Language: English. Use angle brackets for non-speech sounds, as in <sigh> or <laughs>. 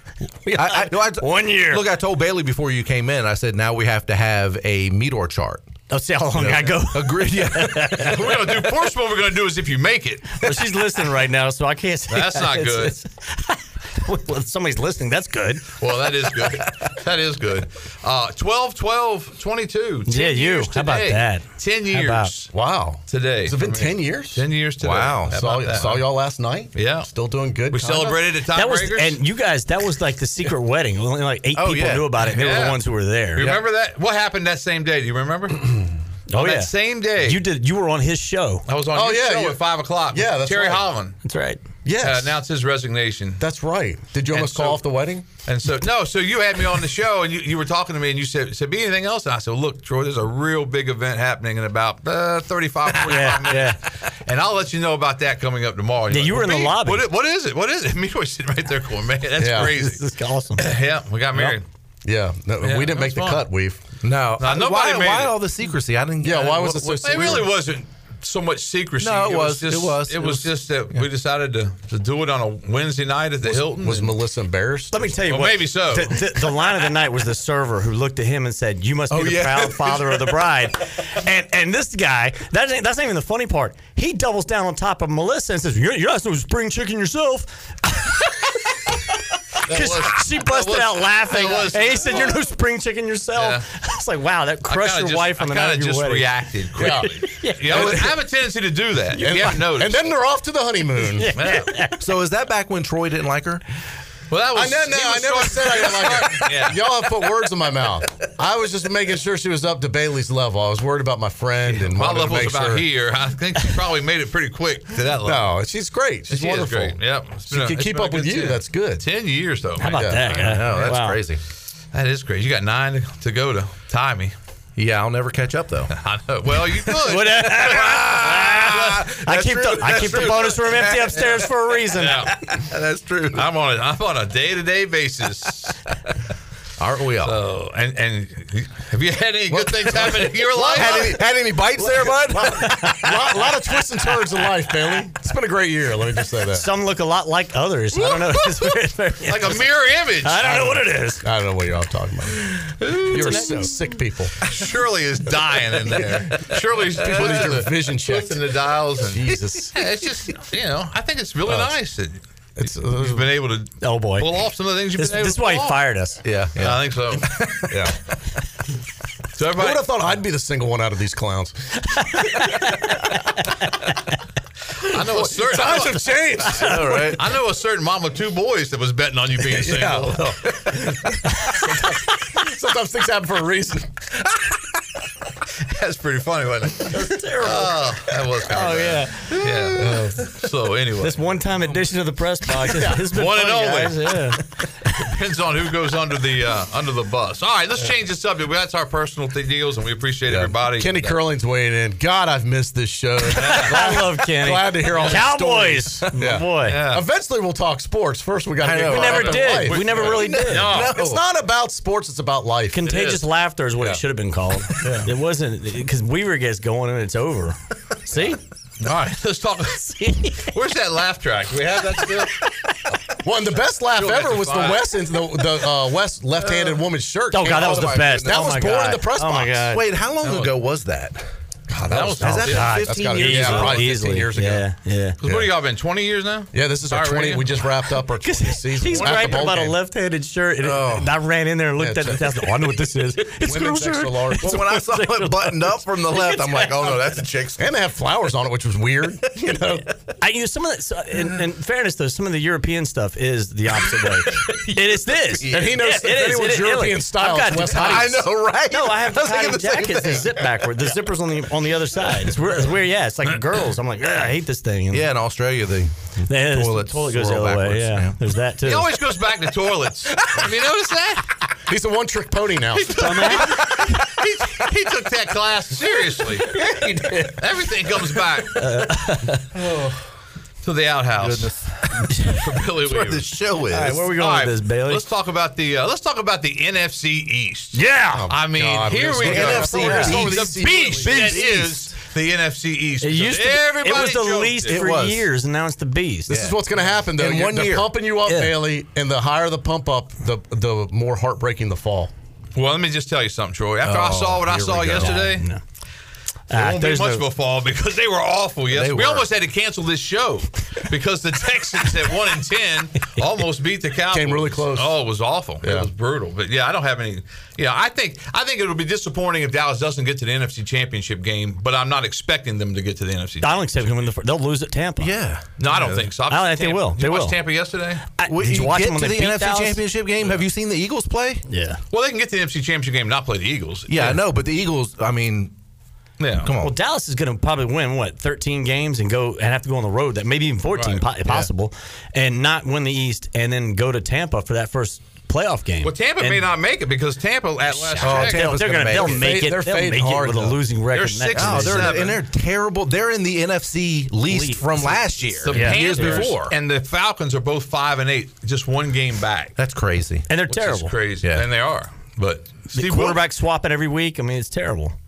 I, I, no, I, One year. Look, I told Bailey before you came in. I said now we have to have a meteor chart. Let's see how long I <laughs> go. Agreed. Yeah. we're gonna <laughs> do first one we're gonna do is if you make it. Well, she's listening right now, so I can't say That's that. not It's- good. it's- <laughs> well, if somebody's listening. That's good. Well, that is <laughs> good. that is good. Uh, 12, 12, 22. 10 Yeah, you. years How about today. that? 10 How years about- Wow. today. Has it been for me. 10 years? 10 years today. Wow. How Saw, about that? saw y'all last night. Yeah. Still doing good. We kinda? celebrated at That was Tiebreakers. and you guys. That was like the <laughs> secret wedding. Only like eight Oh, people yeah. knew about it. and They were Yeah. the ones who were there. You remember that? What happened that same day? Do you <clears throat> remember? Oh yeah. That same day. You did. You were on his show. I was on Oh, your yeah, show you- at 5 o'clock. Yeah, that's Terry right. Holland That's right. uh, Yes. announced his resignation. That's right. Did you And almost call so- off the wedding? And so, no, so you had me on the show and you, you were talking to me and you said, said, be anything else? And I said, look, Troy, there's a real big event happening in about uh, 35, 45 Yeah, yeah. And I'll let you know about that coming up tomorrow. And Yeah, you're you were in the "Well, lobby." What, i- what is it? What is it? <laughs> Me was sitting right there going, man, that's Yeah. <laughs> This crazy. is awesome. yeah, we got married. Yeah. No, Yeah, we that didn't make was the fun. cut, Weave. no. Now, nobody why made why it. all the secrecy? I didn't. Yeah, I- why was what- it so Uh, It really wasn't so much secrecy. No, it was. just, It was. It It was, was- just that we decided to, to do it on a Wednesday night at the Hilton. Was and- Melissa embarrassed? Let me tell you Well, what. maybe so. The, the- the line of the night was the server who looked at him and said, "You must Oh, be the proud father of the <laughs> bride." And and this guy, that ain't, that's not even the funny part. He doubles down on top of Melissa and says, "You're, you're not no spring chicken <laughs> yourself." <laughs> Because she busted was- out laughing, that was- and he said, "You're no spring chicken <laughs> yourself." Yeah. It's like, wow, that I crushed kinda your just- wife on the I kinda night of your just wedding. reacted quickly. <laughs> yeah. I, would- I have a tendency to do that. If you haven't noticed. And then they're off to the honeymoon. Yeah. So is that back when Troy didn't like her? Well, that was. I, know, no, he I was never starting- said I didn't like her. <laughs> Yeah. Y'all have put words in my mouth. I was just making sure she was up to Bailey's level. I was worried about my friend and My wanted to level's make about sure. <laughs> here. I think she probably made it pretty quick to that level. No, she's great. She's She is wonderful. great. Yep. It's She been a- can it's keep been a up with good you. 10. That's good. Ten years though. How about Yeah. that? guy? No, that's Wow. crazy. That is crazy. You got nine to- to go to tie me. Yeah, I'll never catch up though. <laughs> I know. Well, you What- could. I keep the I That's keep the true. bonus room empty upstairs for <laughs> a reason. Yeah. That's true. I'm on. A, I'm on a day to day <laughs> basis. Aren't we all? Oh, and and have you had any good things happen in your life? had, any, had any bites there, <laughs> bud? A <laughs> lot, lot of twists and turns in life, Bailey. It's been a great year. Let me just say that. Some look a lot like others. <laughs> I don't know. It's very- it's very- <laughs> like a mirror image. I don't know what it is. I don't know what you're all talking about. You're sick, sick people. Shirley is dying <laughs> in there. Shirley's people What is are your vision checked? flipping the dials. And, Jesus. Oh, Yeah, it's just you know. I think it's really nice that It's, uh, you've been able to Oh boy. pull off some of the things you've This, been able this is to why he pull off. fired us. yeah. Yeah, I think <laughs> so. yeah. So I would everybody, have thought I'd be the single one out of these <laughs> clowns. I know a certain. I know, changed. All right. <laughs> I know a certain mom with two boys that was betting on you being single. Sometimes things happen for a reason. <laughs> That's pretty funny, wasn't it? That's terrible. Oh, that was. Kind Oh of yeah. <laughs> yeah. So anyway, This one time edition of the press box. It's- it's been One fun, and guys. Yeah. depends on who goes under the uh, under the bus. All right, let's change the subject. Well, That's our personal th- deals, and we appreciate everybody. Kenny That- Curling's weighing in. God, I've missed this show. <laughs> I love Kenny. Glad to hear all the Cowboys. stories. my boy. Eventually, we'll talk sports. First, we got to I get know. We caught never up in did. life. We never really did. No. It's not about sports. It's about life. Contagious laughter is what it should have been called. It wasn't because Weaver gets going and it's over. See, All right, let's talk. <laughs> Where's that laugh track? We have that still. Well, and the best laugh You'll get ever to was the five. West the, the uh, West left-handed woman's shirt. Oh, God, that was the best. That Oh, was my born in God. the press Oh, box. my God. Wait, how long ago was that? God, that, <laughs> was, was- has that God, been that's 15 gotta be- years yeah, ago? probably Probably easily. 15 years ago. Yeah, yeah. What have y'all been? Twenty years now? Yeah, this is our Sorry, 20. radio. We just wrapped up our 20th season. <laughs> He's At the griping bowl about game. a left-handed shirt, and, it- and I ran in there and looked Yeah, at it. And I, oh, I know what this is. It's Women's girl extra shirt. large. So when I saw <laughs> it buttoned up from the left, I'm like, oh no, that's a chick's. <laughs> And they have flowers on it, which was weird. You know, I, you know, some of that. so- In, <laughs> in fairness, though, some of the European stuff is the opposite way. it is this, And he knows It- it if is, anyone's it is. Europeing style, I've got it's West Ducatis. Hotties. I know, right? No, I have was thinking Ducati the same jackets that thing. zip backward. The zipper's on the on the other side. It's weird. It's weird. Yeah, it's like girls. I'm like, "Ugh, I hate this thing. And Yeah, in Australia, the then it's- toilets the toilet goes the swirl other way. backwards, Yeah. yeah. there's that too. He always goes back to <laughs> toilets. have you noticed that? He's a one-trick pony now. He, he took that class seriously. He did. Everything comes back. To the outhouse. <laughs> For Billy where Weaver. the show is. All right, where are we going All with right, this, Bailey? Let's talk about the uh, let's talk about the NFC East. yeah. I mean, God, here we're we so- go. NFC the East. beast, that Beast. is the NFC East. It used to. Be, Everybody it was the joked least it. for was. years, and now it's the beast. This is what's going to happen, though. In You're- one they're year. pumping you up, Yeah. Bailey, and the higher the pump up, the the more heartbreaking the fall. Well, let me just tell you something, Troy. After I Oh, saw what I here we saw go. yesterday, No. There Ah, won't be there's much no- of a fall because they were awful yesterday. We were. almost had to cancel this show because the Texans at one and <laughs> ten almost beat the Cowboys. Came really close. Oh, it was awful. It Yeah. was brutal. But yeah, I don't have any. Yeah, I think I think it'll be disappointing if Dallas doesn't get to the NFC Championship game. But I'm not expecting them to get to the NFC. I don't accept him in the. fir- They'll lose at Tampa. Yeah. No, I don't think so. I think they Tampa- will. Did They you watch will. Tampa yesterday? I, Would did you watch get them when to they the beat NFC Dallas? Championship game? Have you seen the Eagles play? Yeah. Well, they can get to the NFC Championship game and not play the Eagles. Yeah, I know, but the Eagles. I mean, Yeah. come on. Well, Dallas is going to probably win what 13 games and go and have to go on the road that maybe even 14 po- possible, and not win the East and then go to Tampa for that first playoff game. Well, Tampa And may not make it because Tampa at last Oh, check. They'll, Tampa's they're gonna going to they'll make it. make They- it. they're They'll fading make it hard, with a though. losing record. They're next- six and oh, they're seven. and they're terrible. They're in the NFC least Least. from last year. The years Panthers before. and the Falcons are both five and eight, just one game back. That's crazy. and they're which terrible. Is crazy, Yeah. and they are. But The Steve quarterback Wilkes, swapping every week. I mean, it's terrible.